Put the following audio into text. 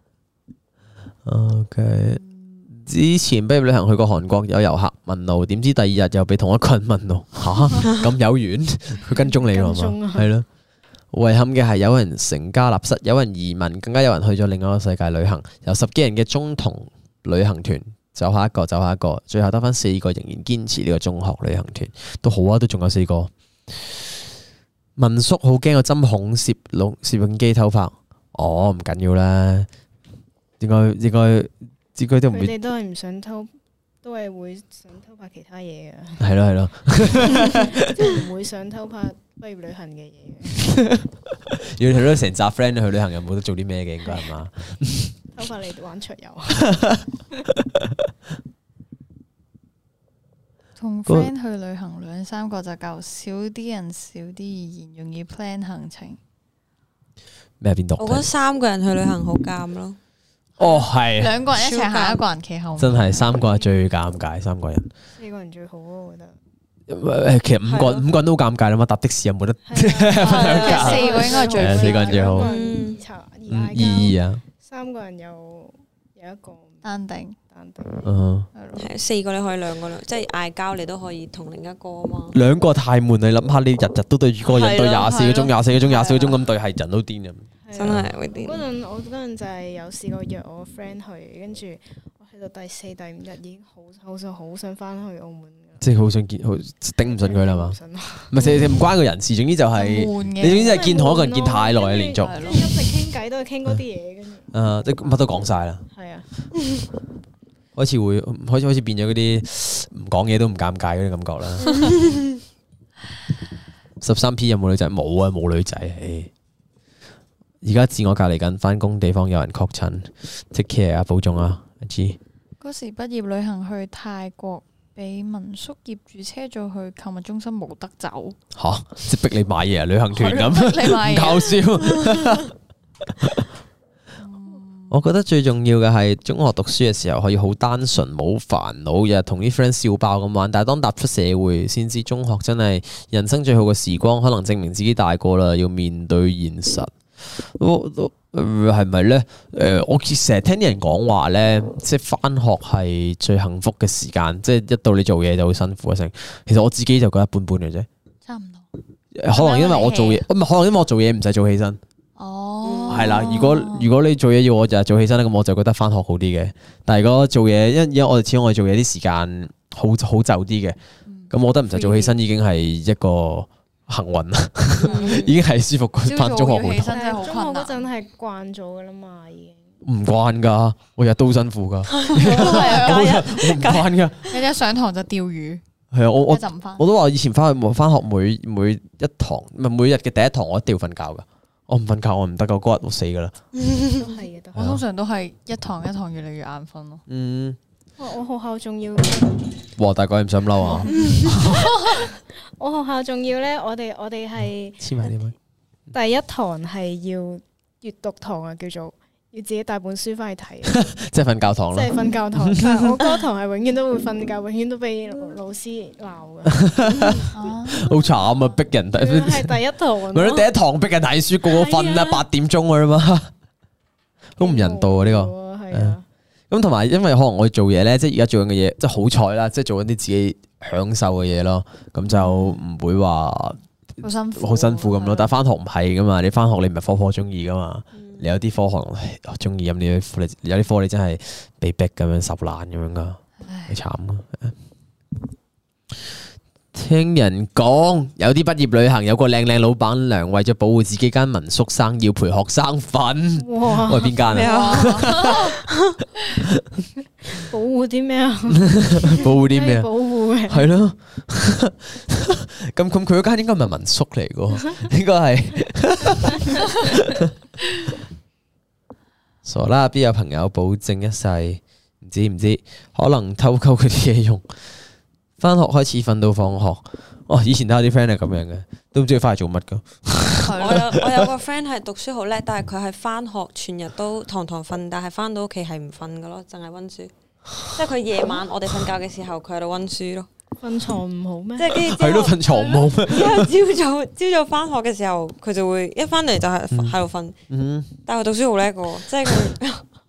OK，之前畢業旅行去過韓國，有遊客問路，點知第二日又俾同一個人 問 路，吓咁有緣，佢跟蹤你喎係跟蹤嘛啊，係咯。遺憾嘅係有人成家立室，有人移民，更加有人去咗另外一個世界旅行。由十幾人嘅中同旅行團，走下一個，走下一個，最後得翻四個仍然堅持呢個中學旅行團，都好啊，都仲有四個。民宿好驚個針孔攝錄攝影機偷拍，哦唔緊要啦，應該應該應該都唔佢會哋都係唔想偷，都係會想偷拍其他嘢 嘅，係咯係咯，即係唔會想偷拍畢業旅行嘅嘢嘅，要去到成扎 friend 去旅行又冇得做啲咩嘅應該係嘛？偷拍你玩桌遊。啊同嗰 friend 去旅行兩三個就夠，少啲人少啲意見，容易 plan 行程。咩邊度？我覺得三個人去旅行好尷咯，哦係，兩個人一齊行，一個人企後面。真係三個係最尷尬，三個人。四個人最好啊咯，我覺得。誒其實五個係咯五個人都好尷尬啦嘛，搭的士又冇得係啊四個應該係最係啊四個人最好嗯二茶五二二嗌交，二啊，三個人有有一個唔單定單獨，嗯。係咯，係啊四個你可以兩個，即係嗌交你都可以同另一個啊嘛。兩個太悶，你諗下，你日日都對住嗰個人係咯對廿四個鐘、係咯啊廿四個鐘、廿四個鐘咁對，係人都癲咁。係啊真係會啲嗰陣我嗰陣就係有試過約我 friend 去，跟住我去到第四、第五日已經好好想好想翻去澳門㗎啦。即係好想見，好頂唔順佢啦嘛唔。信咯唔係，其實唔關個人事，總之就係悶你總之嘅。係見同一個人見太耐啊，連續，係即咯係一直傾偈都係傾嗰啲嘢，跟住誒，啊即係乜都講晒啦，係啊，開始會開始開始變咗嗰啲唔講嘢都唔尷尬嗰啲感覺啦。十三 P 有冇女仔？冇啊，冇女仔。唉而家自我隔離緊，翻工地方有人確診，take care 啊，保重啊，阿 G。嗰時畢業旅行去泰國，俾民宿業主車咗去購物中心，冇得走。吓，即係逼你買嘢啊，旅行團 咁。你 咪唔搞笑。我覺得最重要嘅係中學讀書嘅時候可以好單純冇煩惱，日日同啲 friend 笑爆咁玩。但係當踏出社會，先知中學真係人生最好嘅時光。可能證明自己大個啦，要面對現實。我我誒係咪呢？誒、我成日聽啲人講話呢，即係翻學係最幸福嘅時間，即係一到你做嘢就好辛苦啊成。其實我自己就覺得一般般嘅啫。差唔多。可能因為我做嘢，唔係可能因為我做嘢唔使早起身。哦，係啦，如果如果你做嘢要我日日早起身咧，咁我就覺得翻學好啲嘅。但係如果做嘢，因因為我哋始終我哋做嘢啲時間好好就啲嘅，嗯咁我覺得唔使早起身已經係一個幸運啦， 已經係舒服過翻中學好嗯朝早要起多。身真係好中困學難嗰陣係慣咗噶啦嘛，已經。唔慣㗎，我日日都好辛苦㗎，都係啊我唔慣㗎。你一上堂就釣魚，系啊，我一我陣唔翻。我都話以前翻去翻學每每一堂唔係每日嘅第一堂，我一定要瞓覺噶。我唔瞓覺我唔得噶，我嗰日我死噶啦。都係嘅都係。我通常都係一堂一堂越嚟越眼瞓咯。嗯，哇我學校仲要，哇！大哥你唔使咁嬲啊，我學校仲要咧，我哋我哋係黐埋啲咪。第一堂係要閱讀堂啊，叫做要自己帶本書翻 去睇，即即係瞓教堂啦係。瞓教堂。但係我嗰堂係永遠都會瞓覺，永遠都俾老老師 鬧嘅。啊好慘啊！逼人睇， 佢係第一堂咪咯你第一堂逼人睇書，個個瞓啦，係啊八點鐘噶啦嘛， 好唔人道啊呢個。個係啊，咁同埋，因為可能我哋做嘢咧，即係而家做緊嘅嘢，即係好彩啦，即係做緊啲自己享受嘅嘢咯。咁就唔會話好辛苦，好辛苦嗯咁咯。但係翻學唔係噶嘛，你翻學你唔係科科中意噶嘛，嗯你有啲科可能唉我中意咁，你有啲科你有啲科你真係被逼咁樣十爛咁樣噶，唉你慘啊！聽人講，有啲畢業旅行有個靚靚老闆娘為咗保護自己間民宿生，要陪學生瞓。哇！喂，邊間啊？保護啲咩啊？保護啲咩啊保？護嘅。系咯， 咁咁佢嗰間應該唔係民宿嚟噶， 應該係 傻啦，邊有朋友保證一世？唔知唔知，可能偷溝佢啲嘢用。翻學開始瞓到放學，哦，以前都有啲 friend 係咁樣嘅，都唔知佢翻去做乜噶。係我咯有我有個 friend 係讀書好叻，但係佢係翻學全日都堂堂瞓，但係翻到屋企係唔瞓噶咯，淨係温書。即係佢夜晚我哋瞓覺嘅時候，佢喺度温書咯。瞓床唔好咩即？係跟住係之咯，後，瞓床冇咩？之後 朝早朝早翻學嘅時候，佢就會一翻嚟就係瞓喺度瞓。嗯，但係佢讀書好叻噶，即係佢。